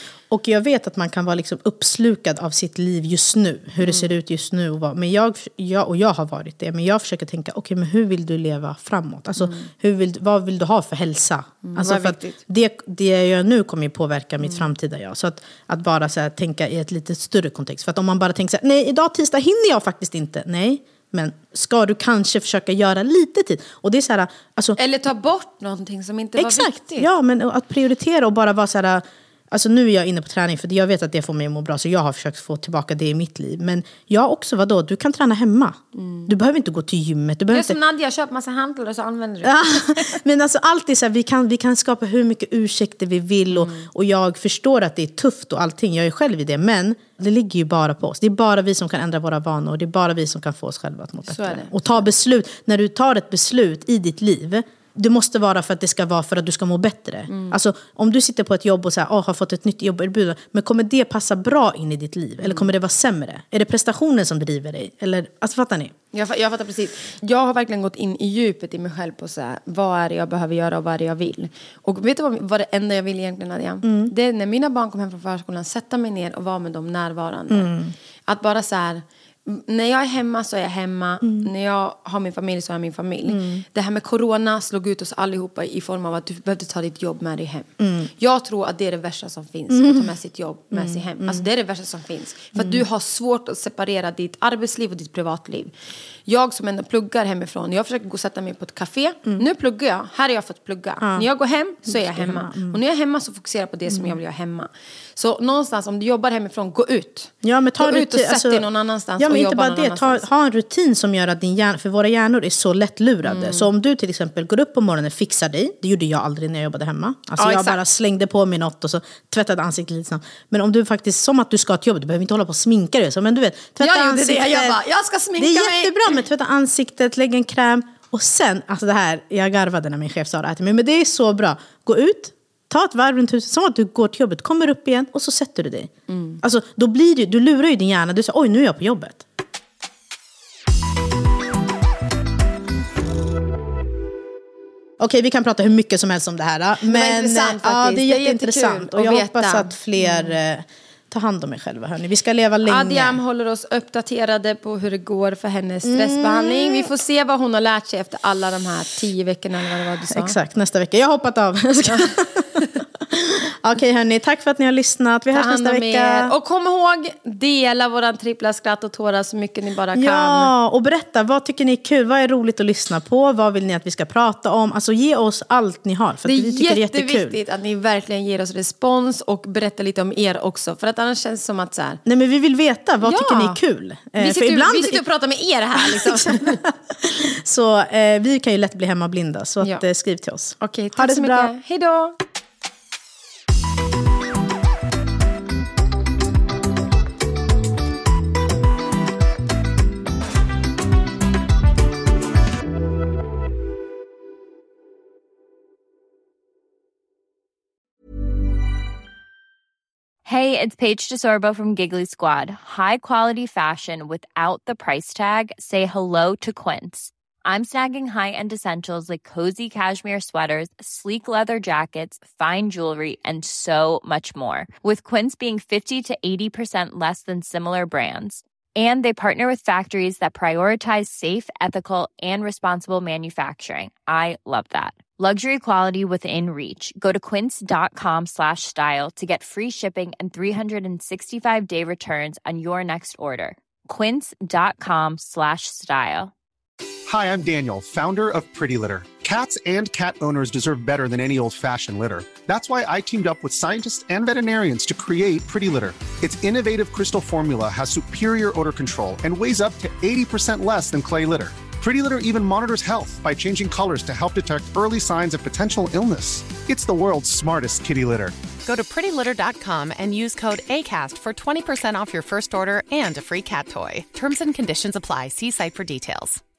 Och jag vet att man kan vara liksom uppslukad av sitt liv just nu. Hur det ser Mm. ut just nu. Och, vad, men jag, jag, och jag har varit det. Men jag försöker tänka, okej men hur vill du leva framåt? Alltså, hur vill, vad vill du ha för hälsa? alltså, Mm. är för det, det jag nu kommer ju påverka Mm. mitt framtida jag. Så att, att bara så här, tänka i ett lite större kontext. För att om man bara tänker så här, nej idag tisdag hinner jag faktiskt inte. Nej, men ska du kanske försöka göra lite tid? Och det är så här, alltså, Eller ta bort någonting som inte var Exakt, viktigt. ja men att prioritera och bara vara så här... Alltså nu är jag inne på träning för jag vet att det får mig att må bra. Så jag har försökt få tillbaka det i mitt liv. Men jag också, vadå? Du kan träna hemma. Mm. Du behöver inte gå till gymmet. Du behöver jag är inte... som Nadja, köp massa hantlar och så använder du. Men alltså alltid så här, vi kan, vi kan skapa hur mycket ursäkter vi vill. Och, mm. och jag förstår att det är tufft och allting. Jag är själv i det. Men det ligger ju bara på oss. Det är bara vi som kan ändra våra vanor. Det är bara vi som kan få oss själva att må bättre. Och ta beslut. När du tar ett beslut i ditt liv det måste vara för att det ska vara för att du ska må bättre. Mm. Alltså, om du sitter på ett jobb och så här, oh, har fått ett nytt jobberbjudande, men kommer det passa bra in i ditt liv? Mm. Eller kommer det vara sämre? Är det prestationen som driver dig? Eller, alltså, fattar ni? Jag, jag fattar precis. Jag har verkligen gått in i djupet i mig själv på så här, vad är det jag behöver göra och vad är det jag vill. Och vet du vad, vad det enda jag vill egentligen Nadia? Mm. Det är när mina barn kom hem från förskolan, sätta mig ner och vara med dem närvarande. Mm. Att bara så här, när jag är hemma så är jag hemma. Mm. När jag har min familj så har jag min familj. Mm. Det här med corona slog ut oss allihopa i form av att du behövde ta ditt jobb med dig hem. Mm. Jag tror att det är det värsta som finns, att ta med sitt jobb med sig hem. Alltså det är det värsta som finns. För att du har svårt att separera ditt arbetsliv och ditt privatliv. Jag som ändå pluggar hemifrån, jag försöker gå och sätta mig på ett café. Nu pluggar jag, här har jag fått plugga. När jag går hem så är jag hemma. Och när jag är hemma så fokuserar jag på det som jag vill göra hemma. Så någonstans om du jobbar hemifrån, gå ut. Ja, men ta gå ut och sätt alltså, dig någon annanstans ja, men inte bara det. Ta, ha en rutin som gör att din hjärna, för våra hjärnor är så lättlurade. Mm. Så om du till exempel går upp på morgonen och fixar dig, det gjorde jag aldrig när jag jobbade hemma. Alltså ja, jag exakt. bara slängde på mig något och så tvättade ansiktet lite snabbt. Men om du faktiskt, som att du ska till jobbet, du behöver inte hålla på och sminka dig. Så, men du vet, tvätta jag ansiktet. Det, jag bara, jag ska sminka mig. Det är jättebra med tvätta ansiktet, lägga en kräm. Och sen, alltså det här, jag garvade när min chef sa det här till mig, men det är så bra. Gå ut, Ta ett varv runt huset, som att du går till jobbet, kommer upp igen och så sätter du dig. Mm. Alltså, då blir du, du lurar ju din hjärna, du säger oj nu är jag på jobbet. Okej, vi kan prata hur mycket som helst om det här. Men, det intressant Ja, det är jätteintressant. Det är och jag hoppas att fler mm. Tar hand om er själva. Hörni. Vi ska leva länge. Adiam håller oss uppdaterade på hur det går för hennes stressbehandling. Mm. Vi får se vad hon har lärt sig efter alla de här tio veckorna. Eller vad det var du sa. Exakt, nästa vecka. Jag har hoppat av. Okej hörni, tack för att ni har lyssnat. Vi hörs nästa vecka. Er. Och kom ihåg, dela våran trippla skratt och tårar så mycket ni bara kan. Ja, och berätta, vad tycker ni är kul? Vad är roligt att lyssna på? Vad vill ni att vi ska prata om? Alltså ge oss allt ni har, för det är vi tycker det är jätteviktigt att ni verkligen ger oss respons och berättar lite om er också. För att annars känns det som att så här... Nej men vi vill veta, vad ja. tycker ni är kul? Vi eh, sitter, ibland... vi sitter och pratar med er här liksom. så eh, vi kan ju lätt bli hemmablinda, så att, ja. eh, skriv till oss. Okej, tack ha det så, så mycket. Hej då! Hey, it's Paige DeSorbo from Giggly Squad. High quality fashion without the price tag. Say hello to Quince. I'm snagging high-end essentials like cozy cashmere sweaters, sleek leather jackets, fine jewelry, and so much more. With Quince being 50 to 80% less than similar brands. And they partner with factories that prioritize safe, ethical, and responsible manufacturing. I love that. Luxury quality within reach. Go to quince.com slash style to get free shipping and 365 day returns on your next order. Quince.com slash style. Hi, I'm Daniel, founder of Pretty Litter. Cats and cat owners deserve better than any old fashioned litter. That's why I teamed up with scientists and veterinarians to create Pretty Litter. Its innovative crystal formula has superior odor control and weighs up to 80% less than clay litter. Pretty Litter even monitors health by changing colors to help detect early signs of potential illness. It's the world's smartest kitty litter. Go to prettylitter.com and use code ACAST for 20% off your first order and a free cat toy. Terms and conditions apply. See site for details.